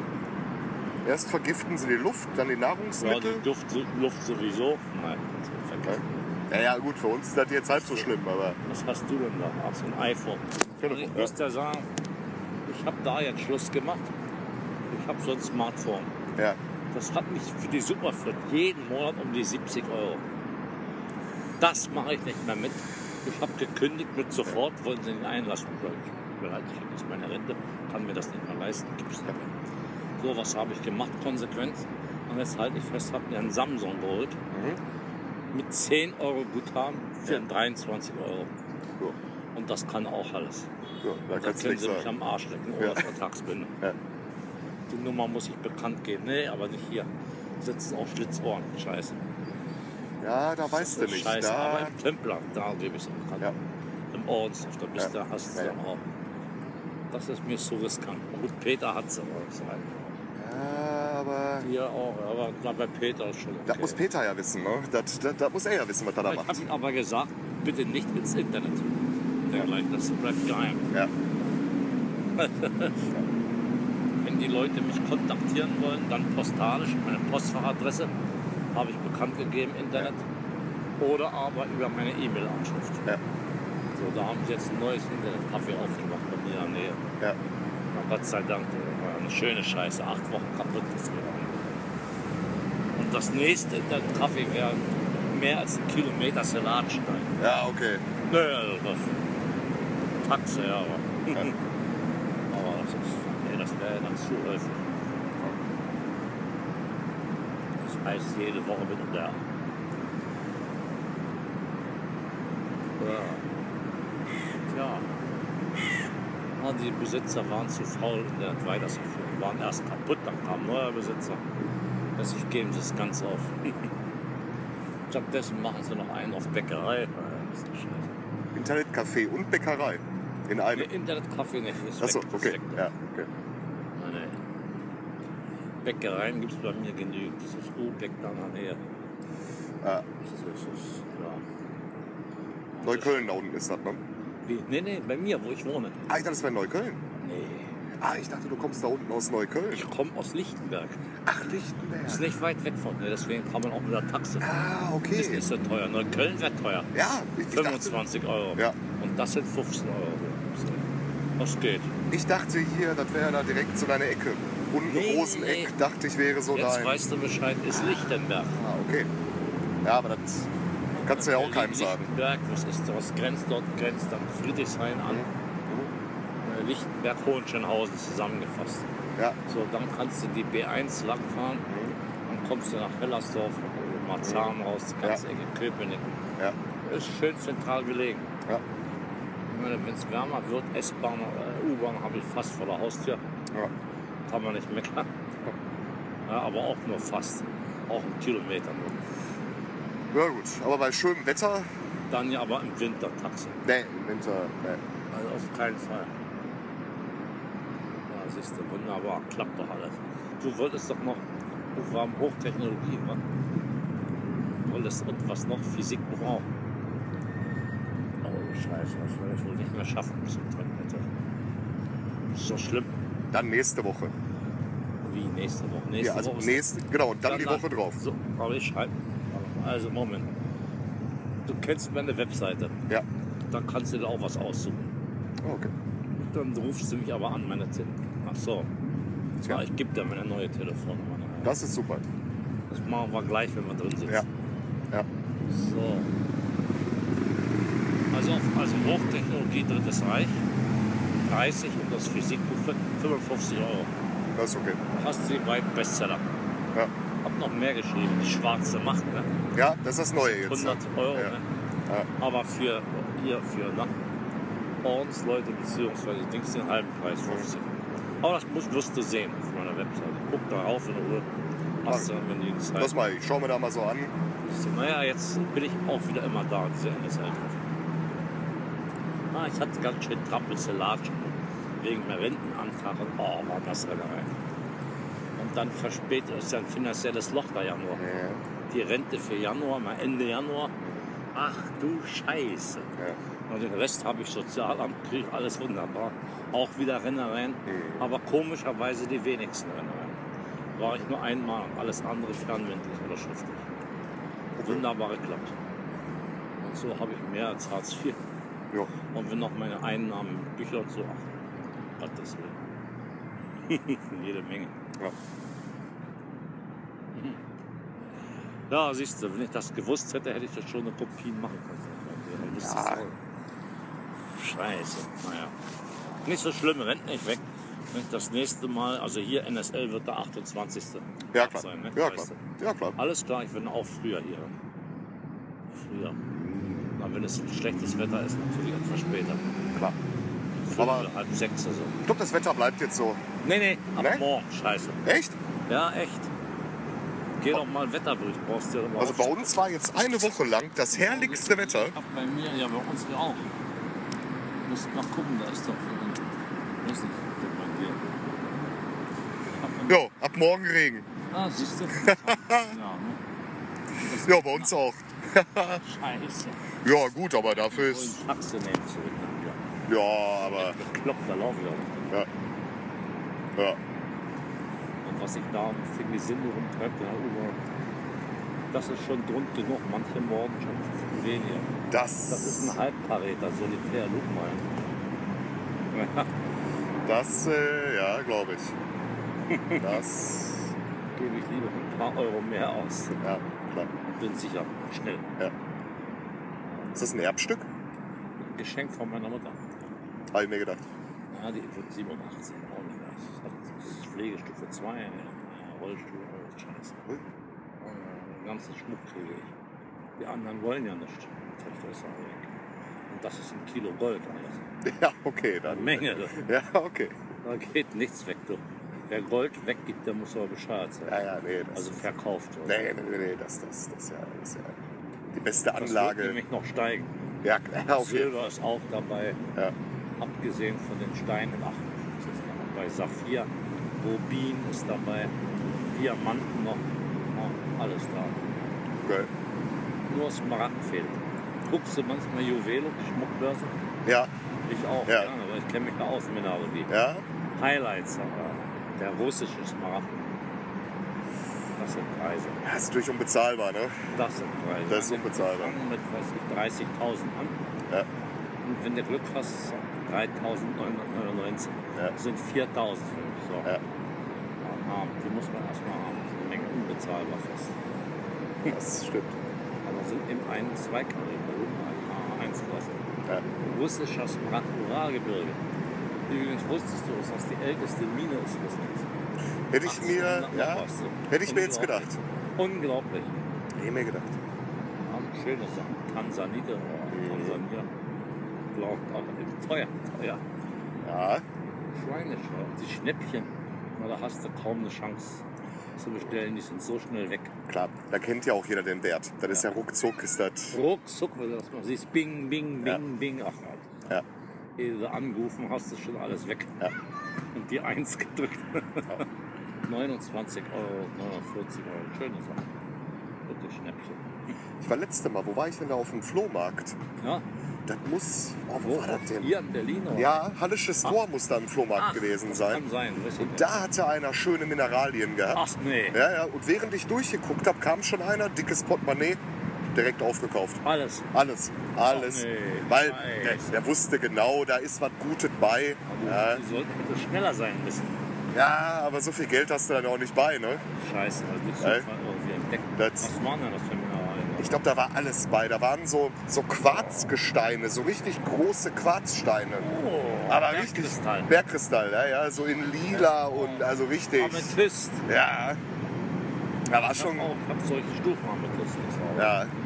Erst vergiften sie die Luft, dann die Ja, die Nahrungsmittel. Duft, Luft sowieso. Nein, vergessen. Ja, ja, gut, für uns ist das jetzt halb so schlimm, aber Was hast du denn da? Ach, so ein iPhone. Telefon, ich muss da sagen, ich habe da jetzt Schluss gemacht. Ich habe so ein Smartphone. ja, Das hat mich für die Superflit jeden Monat um die 70 Euro. Das mache ich nicht mehr mit. Ich habe gekündigt mit sofort, wollen sie ihn einlassen. Ich bin halt, ich ist meine Rente, kann mir das nicht mehr leisten. Gibt's nicht mehr. So, was habe ich gemacht, Konsequenz? Und jetzt halte ich fest, habe mir einen Samsung geholt. Mit 10 Euro Guthaben für 23 Euro. ja, Und das kann auch alles. ja da Da kannst du können nichts sie mich sagen. am Arsch lecken, ohne Ja. Vertragsbindung. Ja. Die Nummer muss ich bekannt geben. Nee, aber nicht hier. Sitzen auf Schlitzohren. Scheiße. Ja, da weißt du Das ist nicht. Scheiße, aber Da, im Tempelhof, da gebe ich es auch an. Ja. Im Ordenshof, da bist Ja. du, hast du Ja, es ja. auch. Das ist mir so riskant. Gut, Peter hat es aber gesagt. ja, aber Hier auch, aber na, bei Peter ist schon okay. das muss Peter ja wissen. Ne? Das, das, das muss er ja wissen, was er da Ich macht. habe ihm aber gesagt, bitte nicht ins Internet. Der gleich, das bleibt geheim. Ja. Wenn die Leute mich kontaktieren wollen, dann postalisch, meine Postfachadresse habe ich bekannt gegeben im Internet. Oder aber über meine E-Mail-Anschrift. Ja. So, da haben sie jetzt ein neues Internet-Café aufgemacht bei mir in der Nähe. Ja. Na, Gott sei Dank, das war eine schöne Scheiße. Acht Wochen kaputt ist gegangen. Und das nächste Internet-Café wäre mehr als ein Kilometer Salatstein. ja, okay. Nö, also das Taxe, ja, aber. aber das ist. Nee, das wäre ja dann zu häufig. Das heißt, jede Woche bin ich da. Ja. Tja. Ja, die Besitzer waren zu faul, um das weiterzuführen. Waren erst kaputt, dann kam ein neuer Besitzer. Deswegen geben sie das Ganze auf. Stattdessen machen sie noch einen auf Bäckerei. Ja, Das ist doch scheiße. Internetcafé und Bäckerei in Ne, einem. Internetkaffee nicht. Ist Achso, weg, ist okay. weg. Ja, okay. Nein, nein. Bäckereien gibt es bei mir genügend. Das ist U-Bäck da in der Ja, Nähe. Das ist, das ist, ja. Neukölln da unten ist das, ne? Wie? Nee, nee, bei mir, wo ich wohne. Ah, ich dachte, das wäre Neukölln. Nee. Ah, ich dachte, du kommst da unten aus Neukölln. Ich komme aus Lichtenberg. Ach, Ist Lichtenberg. nicht weit weg von mir, deswegen kann man auch mit der Taxe fahren. Ah, Ist okay. nicht so teuer. Neukölln wäre teuer. Ja, ich, ich dachte, 25 Euro. Ja. Und das sind 15 Euro. So. Das geht. Ich dachte hier, das wäre da direkt so deine Ecke. Unten Nee, Roseneck nee. dachte ich wäre so Jetzt dein. weißt du Bescheid, ist Lichtenberg. Ah, okay. Ja, aber das kannst du ja auch keinem sagen. Lichtenberg, was ist das? Was grenzt dort? Grenzt an Friedrichshain an. Mhm. Äh, Lichtenberg, Hohenschönhausen zusammengefasst. Ja, So, dann kannst du die B1 langfahren, Mhm. dann kommst du nach Hellersdorf, oder Marzahn raus, die ganze Ecke Köpenick. ja, Ist schön zentral gelegen. ja. Ich meine, wenn es wärmer wird, S-Bahn, äh, U-Bahn habe ich fast vor der Haustür, ja. kann man nicht meckern. Ja, aber auch nur fast, auch einen Kilometer nur. Ja gut, aber bei schönem Wetter, Dann ja aber im Winter Taxi. nee, im Winter, nee. Also auf keinen Fall. Ja, das ist doch wunderbar, klappt doch alles. Du wolltest doch noch Programm Hochtechnologie, wa? Du wolltest und was noch Physik brauchen. Oh Scheiße, das werde ich wohl nicht mehr schaffen bis zum Tag, Ist so schlimm Dann nächste Woche. wie nächste Woche. Nächste ja, also Woche ist- nächste, genau, und dann, die Danach- Woche drauf. So, aber ich schreibe. Also Moment. Du kennst meine Webseite, Ja, da kannst du dir auch was aussuchen. oh, okay. Dann rufst du mich aber an, meine Tin. Ach so. Tja. Ja, ich gebe dir meine neue Telefonnummer. nachher. Das ist super. Das machen wir gleich, wenn wir drin sind. Ja. Ja. So. Also, auf- also Hochtechnologie, Drittes Reich. 30 und das Physikbuch für 55 Euro. Das ist okay. Da Hast du die beiden Bestseller. Ja, Hab noch mehr geschrieben. Die schwarze Macht, ne? ja das ist das Neue jetzt. ne? 100 Euro, Ja. ne? Ja. Aber für hier, für ne? Ordensleute bzw. Dings den halben Preis 50. Aber das muss, wirst du sehen auf meiner Webseite. Guck da rauf in Ruhe. Hast du dann, wenn die Zeit Das mal, ich schau mir da mal so an. hast. Naja, jetzt bin ich auch wieder immer da, diese NSL. Ah, ich hatte ganz schön Trappelzelatschen wegen meinem Rentenantrag und oh, war das eine rein. Und dann verspätet ist ja ein finanzielles Loch bei Januar Ja, die Rente für Januar, mal Ende Januar. Ach du Scheiße. ja. Und den Rest habe ich Sozialamt, kriege alles wunderbar. Auch wieder Rennereien, aber komischerweise die wenigsten Rennereien. War ich nur einmal, alles andere fernmündlich oder schriftlich. Wunderbar geklappt. Und so habe ich mehr als Hartz IV. Jo. Und wenn noch meine Einnahmen, Bücher und so, ach, Gottes Willen. Jede Menge. Ja. Ja, siehst du, wenn ich das gewusst hätte, hätte ich das schon eine Kopie machen können. Das ist Ja. so- Scheiße. Naja. Nicht so schlimm, rennt nicht weg. Wenn ich Das nächste Mal, also hier NSL wird der 28. ja, klar. Sein, ne? Ja, Weißt klar. Ja, klar. du. Alles klar, ich bin auch früher hier. Früher. Aber wenn es schlechtes Wetter ist, natürlich etwas später. klar. Fünf, Aber- halb sechs oder so. Ich glaube, das Wetter bleibt jetzt so. Nee, nee, aber Nee? morgen, scheiße. Echt? Ja, echt. geh doch mal Wetterbericht, brauchst du ja mal Oh. Also bei auf- uns war jetzt eine Woche lang das herrlichste Wetter. Ach, bei mir, ja, bei uns ja auch. Musst mal gucken, da ist doch. Weiß nicht, ob bei dir. Hab- Ja, ab morgen Regen. Ah, siehst du? ja, ne? Ja, bei uns auch. Scheiße. Ja, gut, aber dafür ist. Und Faxe nehmen zurück. Ja. Ja, aber. Kloppt da laufen wir auch. Ja. Ja. Und was ich da für Gesinde rumtreibt, da über. Das ist schon Grund genug. Manche Morgen schon viel weniger. Das ist Das, ein Halbparäter, solitär, guck mal. das, äh, ja, glaube ich. Das, Gebe ich lieber ein paar Euro mehr aus. ja, klar. Bin sicher, schnell. Ist das ein Erbstück? Geschenk von meiner Mutter. Habe ich mir gedacht. Ja, die wird 87. Auch nicht mehr. Ich hab Das ist Pflegestufe 2, ja, Rollstuhl, alles Scheiße. Ui. Und Den ganzen Äh, Schmuck kriege ich. Die anderen wollen ja nicht. Die Töchter ist auch weg. Und das ist ein Kilo Gold alles. Ja, okay, Eine dann. Menge. du. Ja, okay. Da geht nichts weg, du. Wer Gold weggibt, der muss aber Bescheid sein. Ja, ja, nee, das. Also verkauft. oder? Nee, nee, nee, nee, das, das, das, ist ja, das ist ja die beste Das wird Anlage. nämlich noch steigen. Ja, klar, auf jeden Silber ist auch dabei. Fall. abgesehen von den Steinen, ach, das ist noch bei Saphir, Rubin ist dabei, Diamanten noch, ja, alles da. Ja, okay. Nur Smaragd fehlt. Guckst du manchmal Juwelen, Schmuckbörse? ja, Ich auch, Ja. gerne, weil ich kenne mich da aus mit Mineralogie. ja, Highlights aber, der russische Smaragd. Das sind Preise. Ja, ist natürlich unbezahlbar, ne? Das sind Preise. Das ist unbezahlbar. Wir fangen Mit, weiß ich, 30.000 an. Ja, Und wenn du Glück hast, 3.999 Ja. Das sind 4.000 für mich. So. Ja. Arm, die muss man erstmal haben. Das ist eine Menge unbezahlbar fast. das stimmt. Aber sind im einen Zweikaliber, im einen A1-Klasse. Ja, Russischer Smaragd Uralgebirge. Übrigens wusstest du, dass das die älteste Mine ist Russlands. hätte ich mir, 1800 noch ja, was, so. hätte ich mir jetzt Unglaublich. gedacht. Unglaublich. Hätte ich mir gedacht. Ja, schöne Sachen. Tansanite, oh, Tansania. Glaubt aber teuer, teuer. Ja, Schweineschau. Die Schnäppchen, na, da hast du kaum eine Chance zu bestellen, die sind so schnell weg. klar, da kennt ja auch jeder den Wert. Das ist ja ruckzuck, ist das. Ruckzuck, wenn du das mal siehst, bing, bing, bing, Ja. bing, ach halt. Ja. Ehe du angerufen hast, ist schon alles weg. Ja. Und die Eins gedrückt. 29 Euro, 49 Euro, schöne Sache. Gute Schnäppchen. Ich war letzte Mal, wo war ich denn da auf dem Flohmarkt? Ja, Das muss, oh, wo wo? Ah. war das denn? Hier in Berlin? Oder? Ja, Hallisches Tor muss da im Flohmarkt Ach, gewesen das sein. Kann sein. weiß ich nicht. Da hatte einer schöne Mineralien gehabt. Ach nee, Ja, ja, und während ich durchgeguckt habe, kam schon einer, dickes Portemonnaie, direkt aufgekauft. alles. Alles, alles. nee, Weil scheiße. der, der wusste genau, da ist was Gutes bei. Ja, Sie sollten hätte schneller sein müssen. ja, aber so viel Geld hast du dann auch nicht bei, ne? Scheiße, also die Ey. Zufall irgendwie entdeckt. Das- Was waren denn das für Mineralien? Ich glaube, da war alles bei. Da waren so, so Quarzgesteine, so richtig große Quarzsteine. oh, Aber Bergkristall. richtig. Bergkristall, ja, ja, so in lila und also richtig. Amethyst. Ja. Da war schon. Ich habe hab solche Stufen Amethyst. Das war auch Ja,